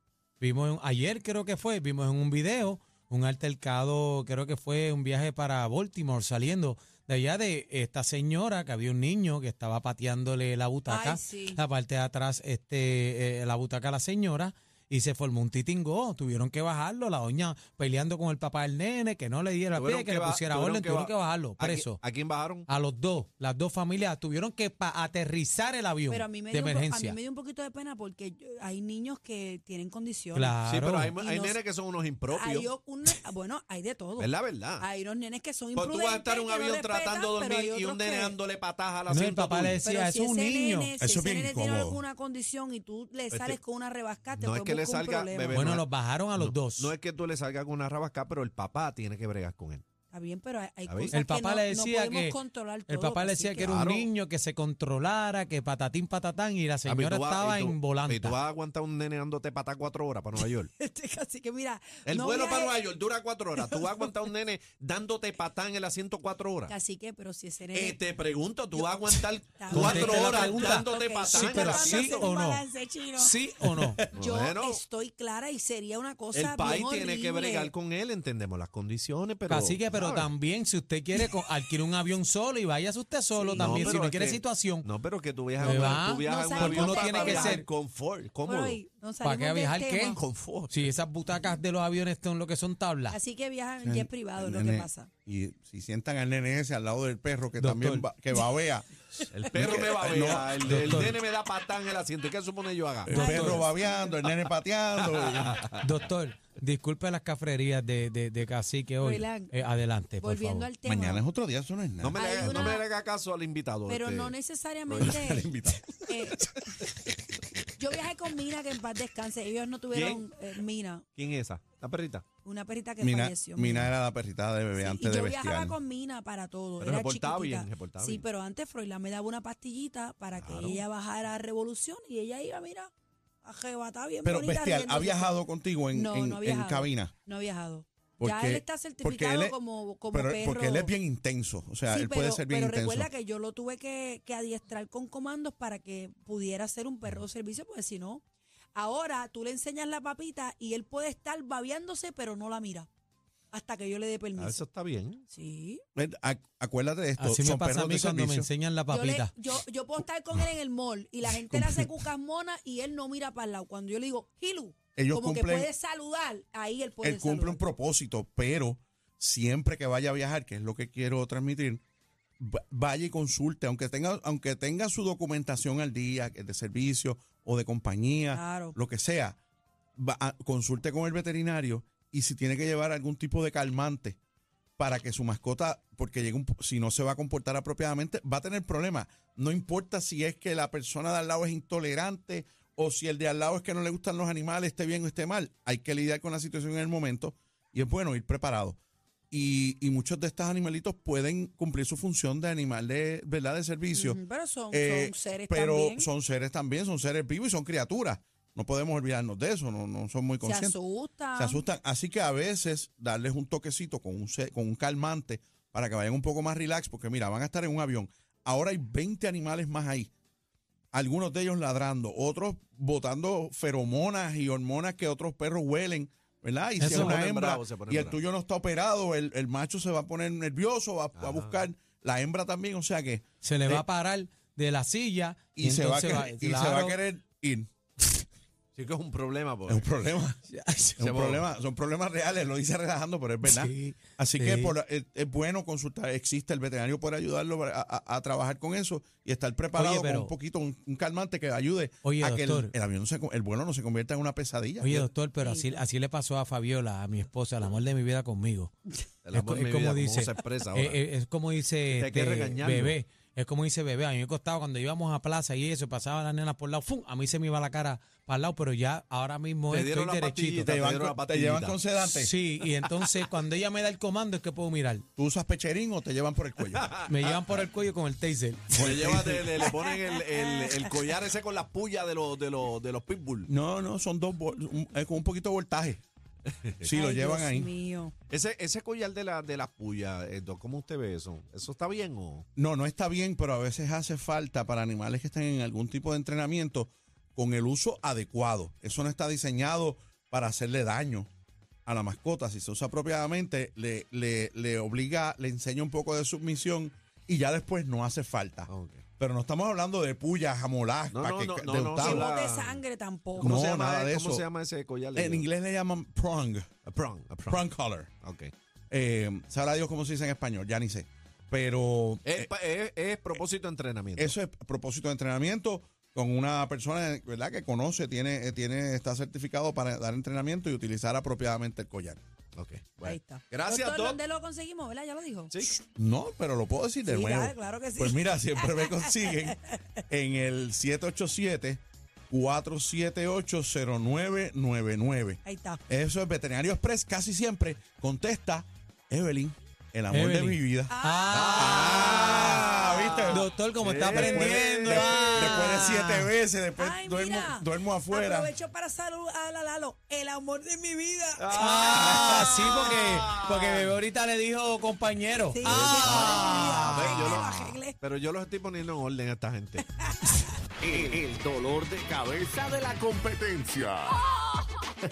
vimos en- ayer creo que fue, vimos en un video un altercado, creo que fue un viaje para Baltimore saliendo de allá de esta señora que había un niño que estaba pateándole la butaca, Ay, sí. la parte de atrás, este, eh, la butaca a la señora. y se formó un titingo. Tuvieron que bajarlo, la doña peleando con el papá del nene, que no le diera pie, Tuvieron que, que le ba- pusiera tuvieron orden, que tuvieron ba- que bajarlo, ¿A qui- preso. ¿A quién bajaron? A los dos, las dos familias tuvieron que pa- aterrizar el avión Pero a mí, me de dio un po- a emergencia. mí me dio un poquito de pena porque yo- hay niños que tienen condiciones. Claro. Sí, pero hay, Y hay nos- nenes que son unos Hay impropios. o- un ne- bueno, hay de todo. ¿Verdad, verdad? Hay unos nenes que son Pues tú imprudentes. vas a estar en un que no avión respetan, tratando de pero hay dormir y un otros nene que- dándole patadas a la No, el asiento papá tuyo. le decía, pero es si un ese niño. Nene, si Eso es ese bien nene tiene incómodo. alguna condición y tú le Este- sales con una rebascate, No es que le salga, bebé, bueno, no, los bajaron a los dos. No es que tú le salgas con una rabasca, pero el papá tiene que bregar con él. Está bien, pero hay, hay ¿Está bien? cosas el papá que no, le decía no podemos que controlar el todo, papá le cacique. decía que era Claro. un niño que se controlara, que patatín patatán y la Ah, pero señora tú vas- estaba y tú- en Y tú volanta. vas a aguantar un nene dándote pata cuatro horas para Nueva York. Así que mira, El no vuelo para viajes- Nueva York dura cuatro horas. Tú vas a aguantar un nene dándote patán en el asiento cuatro horas. Así que, pero si ese nene. Eh, te pregunto, tú vas a aguantar Está cuatro Contesta la horas pregunta. dándote Ok, patán Sí, en el pero tratando de sí asiento. hacer o un no. balance, chino. ¿Sí o no? Yo Bueno. estoy clara y sería una cosa El país bien tiene que horrible. bregar con él, entendemos las condiciones, pero. Así que, ¿sabes? pero también, si usted quiere co- adquiere un avión solo y váyase usted solo Sí. también, No, si pero no es quiere que- situación. No, pero que tú viajas Me en un avión- va. tú viajas No en un sabe- avión Porque uno para tiene que viajar ser- confort, cómodo. Bueno, y nos ¿Para qué salimos del viajar qué? tema. confort. Si esas butacas de los aviones son lo que son tablas. Así que viajan El- en jet privado, Ah, es el lo que nene- pasa. Y si sientan al nene ese al lado del perro que Doctor. también va- que babea, Eh, El perro me va a No, el, el doctor. nene me da patán en el asiento. ¿Y qué supone yo haga? el Doctor. perro babeando, el nene pateando. Doctor, disculpe las cafrerías de, de, de cacique hoy. Froilán, Eh, adelante, por favor. Volviendo al tema. Mañana es otro día, eso no es nada. No me, le, Hay haga- no una- me le haga caso al invitado. Pero este. no necesariamente. eh, yo viajé con Mina, que en paz descanse. Ellos no tuvieron eh, Mina, ¿Quién es esa? La perrita. una perrita que Mina, falleció. Mina era la perrita de bebé Sí, antes y de yo vestir. viajaba con Mina para todo. Pero era se portaba chiquitita. bien, se portaba sí, bien. pero antes Froilán me daba una pastillita para Claro. que ella bajara a revolución y ella iba, mira, arrebatada bien Pero bonita, bestial, ¿ha riéndose. viajado contigo en, No, en- no ha en viajado. cabina? No ha viajado. ya Porque- él está certificado porque él es- como, como Pero, perro. porque él es bien intenso, o sea, Sí, él pero, puede ser bien pero intenso. recuerda que yo lo tuve que, que adiestrar con comandos para que pudiera ser un perro de servicio, porque si no, ahora tú le enseñas la papita y él puede estar babeándose, pero no la mira hasta que yo le dé Ah, permiso. eso está bien. Sí. Ven, ac- Acuérdate de esto, Así me son pasa a perros mí de cuando me servicio. enseñan la Yo, le- papita. yo, yo puedo estar con él en el mall y la gente le hace cucas monas y él no mira para el lado. Cuando yo le digo, Hilu, Ellos como cumplen- que puede saludar, ahí él puede Él cumple saludar. un propósito, pero siempre que vaya a viajar, que es lo que quiero transmitir, va- vaya y consulte, aunque tenga, aunque tenga su documentación al día, que es de servicio o de compañía, Claro. lo que sea, va a- consulte con el veterinario y si tiene que llevar algún tipo de calmante para que su mascota, porque llega un po- si no se va a comportar apropiadamente, va a tener problemas. No importa si es que la persona de al lado es intolerante o si el de al lado es que no le gustan los animales, esté bien o esté mal. Hay que lidiar con la situación en el momento y es bueno ir preparado. Y, y muchos de estos animalitos pueden cumplir su función de animal de, ¿verdad? de servicio. Ujú, Mm, Pero son, Eh, son seres pero también. son seres también, son seres vivos y son criaturas. No podemos olvidarnos de eso, no, no son muy se conscientes. asustan. Se asustan. Así que a veces darles un toquecito con un, se- con un calmante para que vayan un poco más relax, porque mira, van a estar en un avión. Ahora hay 20 animales más ahí. Algunos de ellos ladrando, otros botando feromonas y hormonas que otros perros huelen, ¿verdad? Y si Eso es se una ponen hembra bravos, se ponen y el bravos. tuyo no está operado, el, el macho se va a poner nervioso, va, va a buscar la hembra también, o sea que... Se le va eh, a parar de la silla y, se va, a entonces querer, y se va a claro. querer ir. Sí que es un problema, Es un pues. problema. Es un Se va. problema. Son problemas reales, lo dice relajando, pero es verdad. Sí, Así sí. que por la- es, es bueno consultar, existe el veterinario para ayudarlo a, a- a trabajar con eso y estar preparado Oye, pero- con un poquito, un, un calmante que ayude Oye, a que el, doctor. el avión no se, co- el vuelo no se convierta en una pesadilla. Oye, doctor, pero así, así le pasó a Fabiola, a mi esposa, el amor de mi vida conmigo. El amor Es co- de es mi como vida, dice, ¿cómo se expresa Eh, ahora? eh, es como dice Este, hay que este, regañarlo. bebé. Es como dice bebé. A mí me costaba cuando íbamos a plaza y eso, pasaban las nenas por el lado. ¡fum! A mí se me iba la cara para el lado, pero ya ahora mismo Te estoy dieron la derechito. pastillita, te, te van dieron con- la te llevan pastillita. con sedante. Sí, y entonces cuando ella me da el comando es que puedo mirar. ¿Tú usas pecherín o te llevan por el cuello? Me llevan por el cuello con el taser. Le, lleva- le- le- le ponen el, el- el collar ese con las pullas de los, de los, de los pitbull. no, no, son dos, vol- un- es con un poquito de voltaje. Sí, lo Ay, llevan Dios ahí. mío. Ese, ese collar de, la, de las pullas, eh, Doc, ¿cómo usted ve eso? ¿Eso está bien o...? No, no está bien, pero a veces hace falta para animales que están en algún tipo de entrenamiento con el uso adecuado. Eso no está diseñado para hacerle daño a la mascota. Si se usa apropiadamente, le, le- le obliga, le enseña un poco de submisión y ya después no hace falta. Ah, ok. Pero no estamos hablando de puyas, jamolasca, No, no, que- no, de no, no, octavo. habla- Chivos de sangre tampoco. No, se llama, nada de ¿Cómo eso. se llama ese collar? de En dedo? inglés le llaman prong, A prong, a prong. prong collar. Ok. Eh, sabrá Dios cómo se dice en español, ya ni sé. Pero eh, Es, pa- es- es propósito de entrenamiento. Eso es a propósito de entrenamiento con una persona ¿verdad? que conoce, tiene, eh, tiene, está certificado para dar entrenamiento y utilizar apropiadamente el collar. Ok. Ahí está. Gracias, Doctor, Doc. ¿dónde lo conseguimos? ¿Verdad? Ya lo dijo. Sí. No, pero lo puedo decir de Sí, nuevo. claro, claro que sí. Pues mira, siempre me consiguen en el 787-478-0999. Ahí está. Eso es Veterinario Express, casi siempre contesta Evelyn, el amor de Evelyn. mi vida. Ah, Ah, ¿viste? Doctor, como está Después de- aprendiendo. después- ah. Después de siete veces, después Ay, eh, duermo, mira. duermo afuera. Aprovecho para saludar a Lalo, el amor de mi vida. Ah, sí, porque, porque bebé ahorita le dijo compañero. Sí, Ah. sí, Ven, yo sí, lo- arreglé. Pero yo los estoy poniendo en orden a esta gente. El, el dolor de cabeza de la competencia.